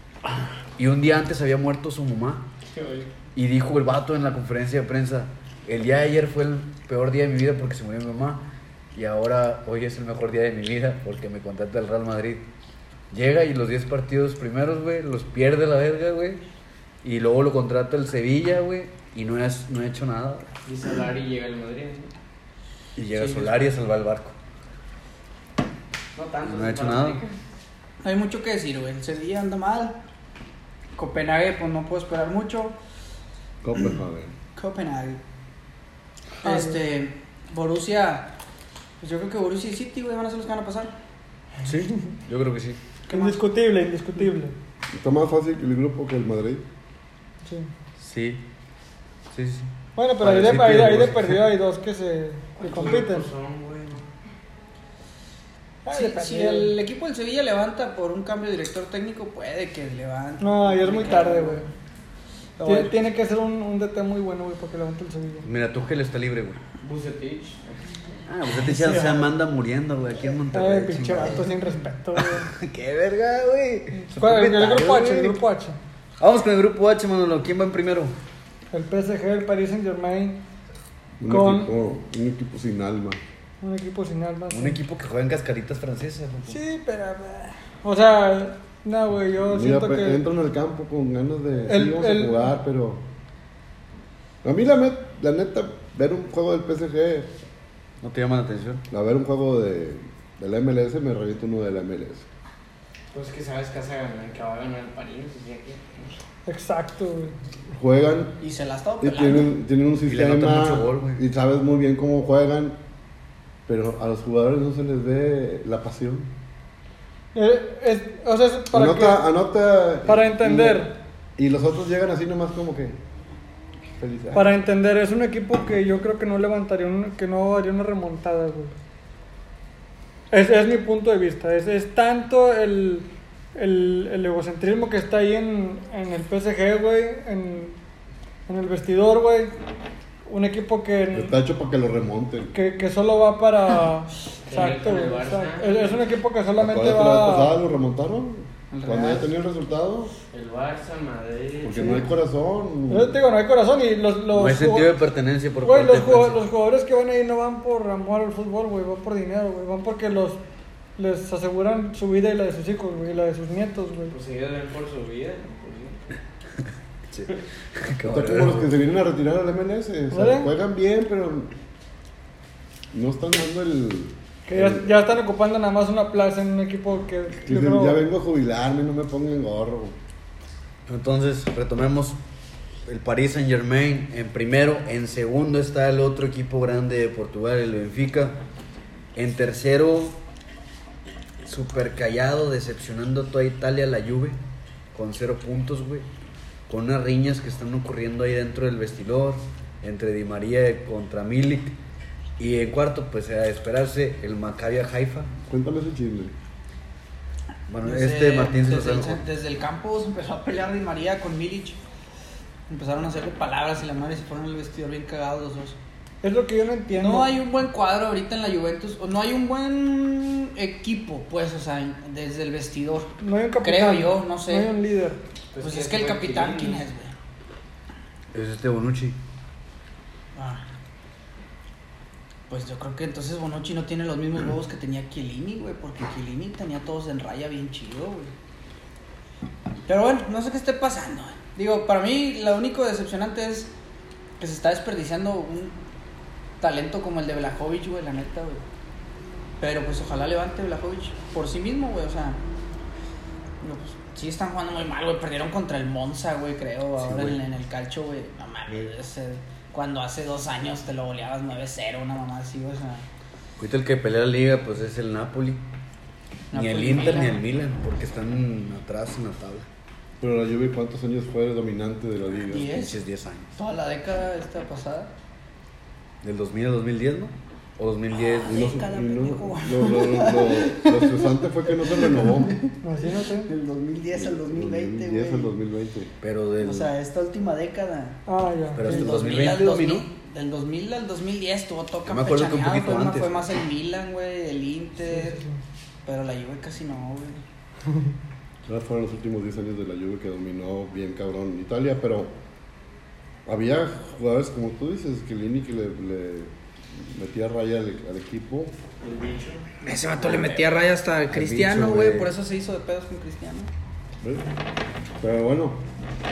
Y un día antes había muerto su mamá. Y dijo el vato en la conferencia de prensa, el día de ayer fue el peor día de mi vida porque se murió mi mamá. Y ahora hoy es el mejor día de mi vida porque me contrata el Real Madrid. Llega y los 10 partidos primeros, güey, los pierde la verga, güey. Y luego lo contrata el Sevilla, güey. Y no, es, no ha hecho nada. Y Solari llega al Madrid. Y llega Solari a salvar el barco. No Ah, tanto. No ha hecho nada. Hay mucho que decir, güey. El Sevilla anda mal. Copenhague, pues no puedo esperar mucho. Copenhague. Copenhague. Este, Borussia. Pues yo creo que Borussia y City, güey, van a ser los que van a pasar. Sí, yo creo que sí. Indiscutible, indiscutible. Está más fácil que el grupo que el Madrid. Sí. Sí. Sí, sí, sí. Bueno, pero Para ahí el de, City ahí, y el ahí de Borussia. perdido hay dos que se que compiten. Ay, Si, de si perdido. el equipo del Sevilla levanta por un cambio de director técnico, puede que levante. No, ya es muy tarde, güey. Tiene, tiene que ser un, un DT muy bueno, güey, para que levante el Sevilla. Mira, Tuchel está libre, güey. Bucetich. Ah, pues este ya se manda muriendo, güey, aquí en Monterrey. Ay, pinche chingada. vato sin respeto, güey. Qué verga, güey. ¿Cuál? El grupo H, el Güey. grupo H. Vamos con el grupo H, Manolo. ¿Quién va en primero? El PSG, el Paris Saint Germain, Un, Con- equipo, un equipo sin alma. un equipo sin alma. Un equipo que juega en cascaritas francesas. ¿no? Sí, pero. eh, O sea, no, güey, yo Mira, siento pe- que. entro en el campo con ganas de sí, El- vamos el- a jugar, pero a mí la, met- la neta ver un juego del PSG, ¿No te llama la atención? a ver un juego de, de la MLS me reviento uno de la MLS. Pues que sabes que, vas a ganar, que va a ganar el París. y ya que- Exacto, güey. Juegan Y se la ha estado y pelando. tienen, tienen un le sistema anotan mucho gol, güey. y sabes muy bien cómo juegan, pero a los jugadores no se les ve la pasión. Eh, es- o sea, es para anota, que. anota para entender. Y, los otros llegan así nomás como que feliz. Para entender, es un equipo que yo creo que no levantaría, un- que no haría una remontada, güey. Es, es mi punto de vista. Es, es tanto el, el, el egocentrismo que está ahí en, en el PSG, güey, en, en el vestidor, güey. Un equipo que, Está hecho para que lo remonten. que, que solo va para... Exacto, con el güey, Barça. exacto. Es, es un equipo que solamente Acuérdate, la vez pasada va... lo remontaron. El Cuando Real. ya tenía el resultado. El Barça, Madrid. Porque no hay corazón. Yo te digo, no hay corazón y los... los No hay sentido jugo- de pertenencia por Güey, parte los, de jugo- Francia. los jugadores que van ahí no van por amor al fútbol, güey, van por dinero, güey, van porque los les aseguran su vida y la de sus hijos, güey, y la de sus nietos, güey. Pues ellos ven por su vida. pues, Sí. Está como los que se vienen a retirar al MLS. o sea, ¿Vale? juegan bien, pero no están dando el. Que ya, el- ya están ocupando nada más una plaza en un equipo que yo dicen, creo- ya vengo a jubilarme, no me pongan gorro. Entonces, retomemos. El Paris Saint Germain en primero. En segundo está el otro equipo grande de Portugal, el Benfica. En tercero, super callado, decepcionando a toda Italia, la Juve. Con cero puntos, güey. Con unas riñas que están ocurriendo ahí dentro del vestidor. Entre Di María contra Milik. Y en cuarto, pues a esperarse el Maccabi Haifa. Cuéntame ese chisme. Bueno, Desde- este Martín se lo desde, sabe el, mejor. desde el campo se empezó a pelear Di María con Milic. Empezaron a hacerle palabras y la madre se fueron al vestidor bien cagados los dos. Es lo que yo no entiendo. No hay un buen cuadro ahorita en la Juventus, o no hay un buen equipo, pues, o sea, en- desde el vestidor. No hay un capitán. Creo yo, no sé. No hay un líder. Pues, es que el capitán, ¿quién es, güey? Es este Bonucci. Ah. Pues yo creo que entonces Bonucci no tiene los mismos huevos que tenía Chiellini, güey, porque Chiellini tenía todos en raya bien chido, güey. Pero bueno, no sé qué esté pasando. güey. Digo, para mí lo único decepcionante es que se está desperdiciando un talento como el de Vlahovic, güey, la neta, güey. Pero pues ojalá levante Vlahovic por sí mismo, güey, o sea. digo, pues, sí están jugando muy mal, güey, perdieron contra el Monza, güey, creo, ahora en, en el calcho, güey. No mames, ese- cuando hace dos años te lo goleabas 9-0, una mamá así, güey, o sea. Ahorita el que pelea la liga pues es el Napoli. Ni Napoli, el Inter ni Milan. el Milan, porque están atrás en la tabla. Pero la Juve, ¿cuántos años fue el dominante de la liga? Diez. ¿Es? Pinches 10 años. Toda la década esta pasada. Del 2000 al 2010, ¿no? O 2010. Y no- Década, y no- pendejo. lo, lo- lo- lo- lo estresante fue que no se renovó. Así no sé. Del 2010 al 2020, 2010 al güey. 2020. Pero del. O sea, esta última década. Ah, ya. Pero del hasta el 2000 al 2020 2000, Del 2000 al 2010 tuvo todo Yo me acuerdo que un campechaneado, poquito fue, más- antes. fue más el Milan, güey, el Inter. Pero la Juve casi no, güey. Esos fueron los últimos 10 años de la Juve que dominó bien cabrón Italia, pero había jugadores como tú dices, que Lini que le, le metía raya al, al equipo. El bicho. Ese vato le metía raya hasta a Cristiano, bicho, güey. güey. Por eso se hizo de pedos con Cristiano. ¿ves? Pero bueno,